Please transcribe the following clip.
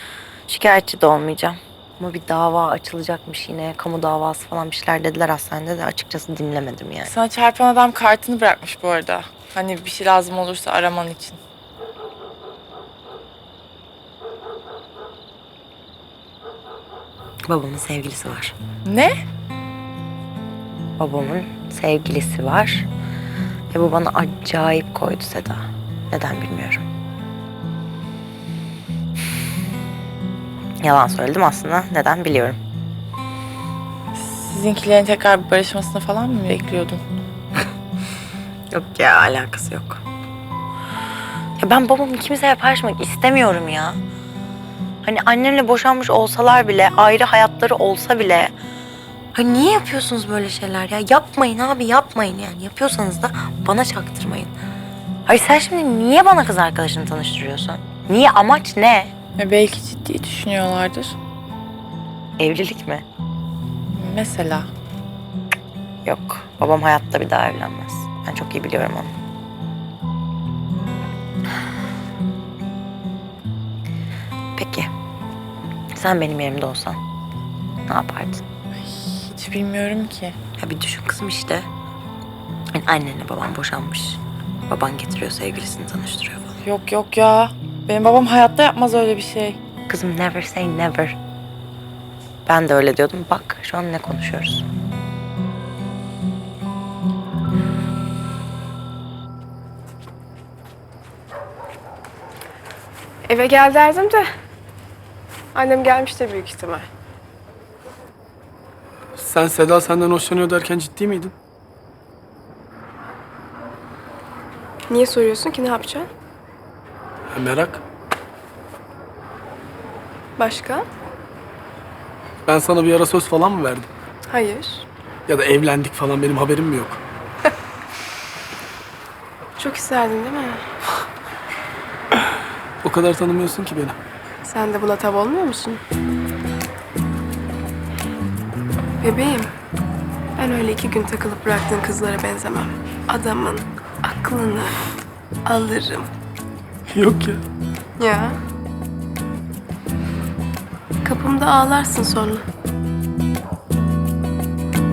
Şikayetçi de olmayacağım. Ama bir dava açılacakmış yine. Kamu davası falan bir şeyler dediler hastanede de açıkçası dinlemedim yani. Sana çarpan adam kartını bırakmış bu arada. Hani bir şey lazım olursa araman için. Babamın sevgilisi var. Ne? Babamın sevgilisi var. Ve bu bana acayip koydu Seda. Neden bilmiyorum. Yalan söyledim aslında. Neden biliyorum. Sizinkilerin tekrar bir barışmasını falan mı bekliyordun? Yok ya alakası yok. Ya ben babamı kimseye paylaşmak istemiyorum ya. Hani annemle boşanmış olsalar bile, ayrı hayatları olsa bile. Hani niye yapıyorsunuz böyle şeyler ya? Yapmayın abi yapmayın yani. Yapıyorsanız da bana çaktırmayın. Hayır sen şimdi niye bana kız arkadaşını tanıştırıyorsun? Niye amaç ne? E belki ciddi düşünüyorlardır. Evlilik mi? Mesela. Yok. Babam hayatta bir daha evlenmez. Ben çok iyi biliyorum onu. Peki. Sen benim yerimde olsan ne yapardın? Hiç bilmiyorum ki. Ya bir düşün kızım işte. Yani annenle babam boşanmış. Baban getiriyor sevgilisini tanıştırıyor falan. Yok yok ya. Benim babam hayatta yapmaz öyle bir şey. Kızım never say never. Ben de öyle diyordum. Bak şu an ne konuşuyoruz. Eve gel derdim de. Annem gelmiştir büyük ihtimal. Sen Seda senden hoşlanıyor derken ciddi miydin? Niye soruyorsun ki ne yapacaksın? Merak. Başka? Ben sana bir ara söz falan mı verdim? Hayır. Ya da evlendik falan benim haberim mi yok? Çok isterdin değil mi? O kadar tanımıyorsun ki beni. Sen de buna tav olmuyor musun? Bebeğim, ben öyle iki gün takılıp bıraktığın kızlara benzemem. Adamın aklını alırım. Yok ya. Ya. Kapımda ağlarsın sonra.